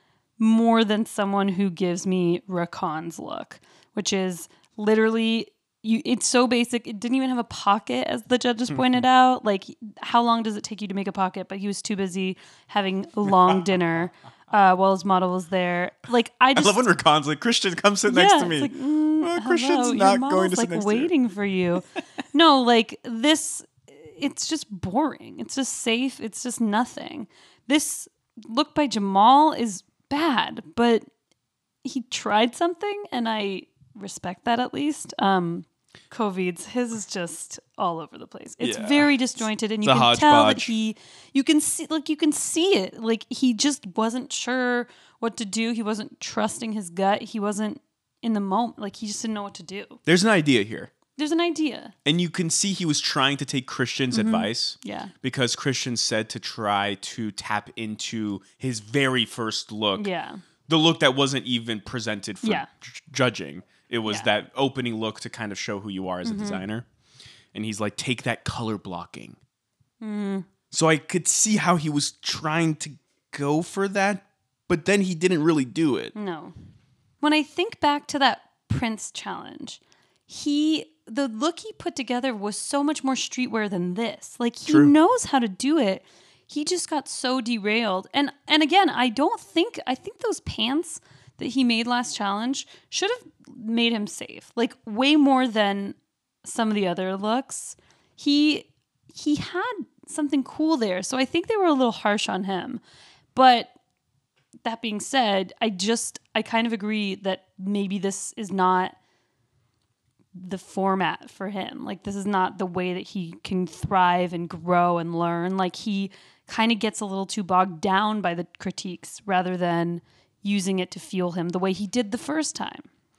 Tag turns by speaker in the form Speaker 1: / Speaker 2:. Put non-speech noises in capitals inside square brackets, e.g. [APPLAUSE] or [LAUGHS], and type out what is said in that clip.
Speaker 1: more than someone who gives me Rakan's look, which is literally you. It's so basic. It didn't even have a pocket, as the judges
Speaker 2: Mm-hmm.
Speaker 1: pointed out. Like, how long does it take you to make a pocket? But he was too busy having
Speaker 2: [LAUGHS]
Speaker 1: a long dinner. Uh, while his model was there, like I
Speaker 2: I
Speaker 1: just
Speaker 2: love when Rakan's like Christian, come sit next to
Speaker 1: it's
Speaker 2: me.
Speaker 1: Like, mm,
Speaker 2: Well, Christian's
Speaker 1: hello,
Speaker 2: not
Speaker 1: your mom's
Speaker 2: going to sit
Speaker 1: like
Speaker 2: next to you.
Speaker 1: waiting for
Speaker 2: [LAUGHS]
Speaker 1: you. no, like this, it's just boring. It's just safe. It's just nothing. This look by Jamal is bad, but he tried something, and I respect that at least. Um, Covid's his is just all over the place. It's
Speaker 2: Yeah.
Speaker 1: very disjointed, and you
Speaker 2: It's a
Speaker 1: can tell that
Speaker 2: hodgepodge.
Speaker 1: he, you can see, like you can see it. Like he just wasn't sure what to do. He wasn't trusting his gut. He wasn't in the moment. Like he just didn't know what to do.
Speaker 2: There's an idea here,
Speaker 1: There's an idea.
Speaker 2: and you can see he was trying to take Christian's advice.
Speaker 1: Mm-hmm. Yeah.
Speaker 2: Because Christian said to try to tap into his very first look.
Speaker 1: Yeah.
Speaker 2: the look that wasn't even presented for
Speaker 1: Yeah.
Speaker 2: j- judging. It was
Speaker 1: Yeah. Mm-hmm.
Speaker 2: that opening look to kind of show who you are as a designer. And he's like, take that color blocking.
Speaker 1: Mm.
Speaker 2: So I could see how he was trying to go for that, but then he didn't really do it.
Speaker 1: No. When I think back to that Prince challenge, he the look he put together was so much more streetwear than this. Like he
Speaker 2: True.
Speaker 1: knows how to do it. He just got so derailed. And and again, I don't think I think those pants that he made last challenge should have made him safe. Like way more than some of the other looks. He he had something cool there. So I think they were a little harsh on him. But that being said, I just I kind of agree that maybe this is not the format for him. Like this is not the way that he can thrive and grow and learn. Like he kind of gets a little too bogged down by the critiques rather than using it to fuel him the way he did the first time.